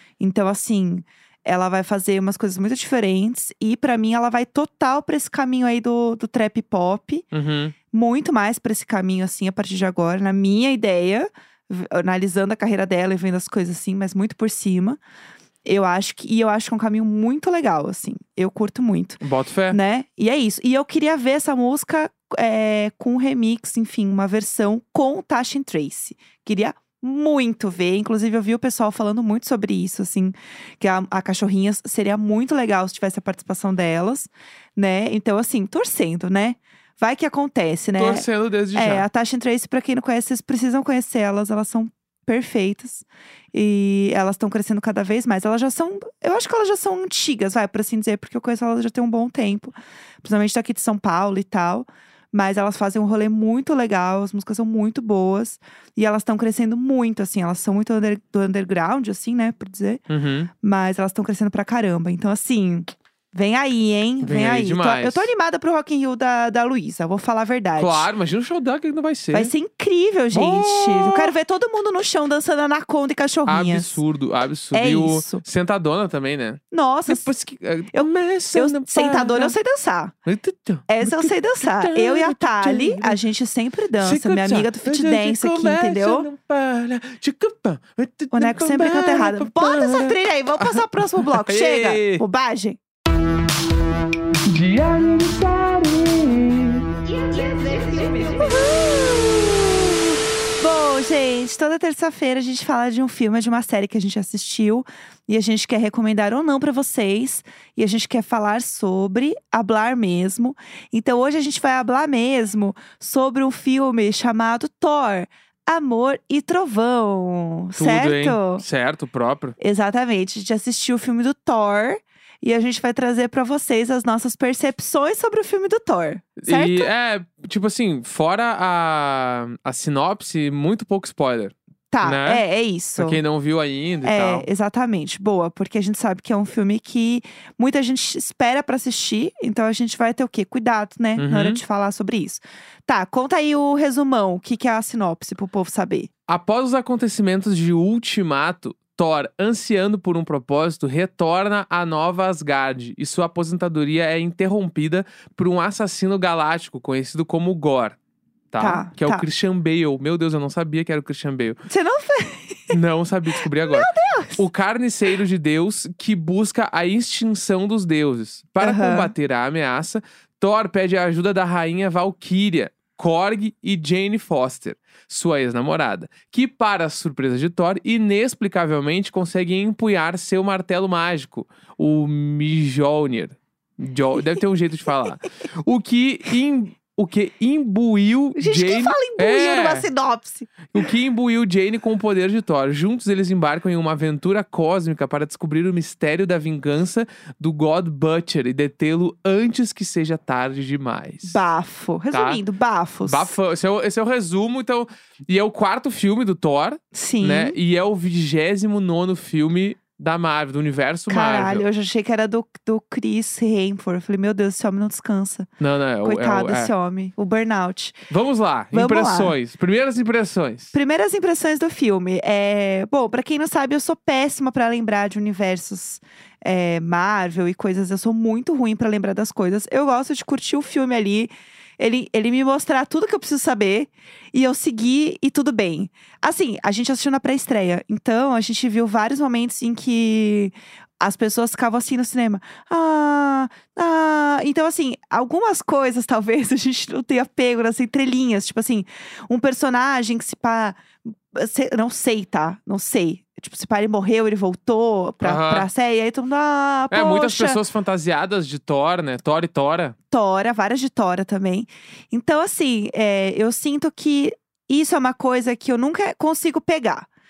Então, assim, ela vai fazer umas coisas muito diferentes. E pra mim, ela vai total pra esse caminho aí do, do trap pop Uhum. muito mais pra esse caminho, assim, a partir de agora, na minha ideia, v- analisando a carreira dela e vendo as coisas assim, mas muito por cima. Eu acho que. E eu acho que é um caminho muito legal, assim. Eu curto muito, Boto fé. né? E é isso. E eu queria ver essa música é, com remix, enfim, uma versão com Tasha and Trace. Queria muito ver. Inclusive, eu vi o pessoal falando muito sobre isso, assim, que a, a Cachorrinhas seria muito legal se tivesse a participação delas, né? Então, assim, torcendo, né? Vai que acontece, né? Torcendo desde É, já. a Tasha and Trace, pra quem não conhece, vocês precisam conhecer elas, elas são perfeitas. E elas estão crescendo cada vez mais. Elas já são. Eu acho que elas já são antigas, vai, por assim dizer, porque eu conheço elas já tem um bom tempo. Principalmente daqui de São Paulo e tal. Mas elas fazem um rolê muito legal, as músicas são muito boas. E elas estão crescendo muito, assim. Elas são muito under- do underground, assim, né, por dizer. Uhum. Mas elas estão crescendo pra caramba. Então, assim. Vem aí, hein? Vem aí Tô- demais. eu tô animada pro Rock in Rio da, da Luísa, vou falar a verdade. Claro, imagina o show dela que não vai ser. Vai ser incrível, gente. Oh! Eu quero ver todo mundo no chão dançando anaconda e cachorrinhas. Absurdo, absurdo. É e o isso. Sentadona também, né? Nossa, Depois que. ah, eu- começa eu a sentadora eu parar. sei dançar. Essa eu sei tá, dançar. Eu e a Tali, a gente sempre dança. Minha amiga do fit dance aqui, entendeu? O Neco sempre canta errado. Bota essa trilha aí, vamos passar o próximo bloco. Ei. Chega! Bobagem. Diário de Paris. Bom, gente, toda terça-feira a gente fala de um filme, de uma série que a gente assistiu e a gente quer recomendar ou não pra vocês. E a gente quer falar sobre hablar mesmo. Então hoje a gente vai hablar mesmo sobre um filme chamado Thor, Amor e Trovão, Tudo, certo? hein? Certo, próprio. Exatamente. A gente assistiu o filme do Thor e a gente vai trazer pra vocês as nossas percepções sobre o filme do Thor, certo? E é, tipo assim, fora a, a sinopse, muito pouco spoiler. tá, né? é, é isso. Pra quem não viu ainda e É, tal. exatamente. Boa, porque a gente sabe que é um filme que muita gente espera pra assistir, então a gente vai ter o quê? Cuidado, né? Uhum. Na hora de falar sobre isso. Tá, conta aí o resumão, o que, que é a sinopse pro povo saber. Após os acontecimentos de Ultimato, Thor, ansiando por um propósito, retorna à Nova Asgard e sua aposentadoria é interrompida por um assassino galáctico conhecido como Gor. Tá? Tá, que é o tá. Christian Bale. Meu Deus, eu não sabia que era o Christian Bale. Você não fez? Não sabia, descobri agora. Meu Deus! O carniceiro de Deus que busca a extinção dos deuses. Para Aham. combater a ameaça, Thor pede a ajuda da rainha Valkyria, Korg e Jane Foster, sua ex-namorada, que, para a surpresa de Thor, inexplicavelmente consegue empunhar seu martelo mágico, o Mjolnir. Jo- Deve ter um jeito de falar. O que, im- o que imbuiu Gente, Jane... quem fala imbuiu É. numa sinopse? O que imbuiu Jane com o poder de Thor. Juntos eles embarcam em uma aventura cósmica para descobrir o mistério da vingança do God Butcher e detê-lo antes que seja tarde demais. Bafo. Tá. Resumindo, bafos. Bafão. Esse é, o, esse é o resumo, então. E é o quarto filme do Thor, Sim. né? E é o 29 filme da Marvel, do universo Caralho, Marvel. eu já achei que era do, do Chris Hemsworth. Falei, meu Deus, esse homem não descansa. Não, não, é o- é o- Coitado é. desse homem. O burnout. Vamos lá, Vamos impressões. Primeiras impressões. Primeiras impressões do filme. É... Bom, pra quem não sabe, eu sou péssima pra lembrar de universos é, Marvel e coisas. Eu sou muito ruim pra lembrar das coisas. Eu gosto de curtir o filme ali. Ele, ele me mostrar tudo que eu preciso saber e eu seguir e tudo bem. Assim, a gente assistiu na pré-estreia, então a gente viu vários momentos em que as pessoas ficavam assim no cinema. Ah, ah. Então, assim, algumas coisas talvez a gente não tenha pego nas entrelinhas. Tipo assim, um personagem que se pá. se- Não sei, tá? Não sei. Tipo, se pá, ele morreu, ele voltou pra, Aham. pra série. Aí todo mundo, ah, É, muitas poxa. pessoas fantasiadas de Thor, né? Thor e Tora. Tora, várias de Tora também. Então, assim, é, eu sinto que isso é uma coisa que eu nunca consigo pegar.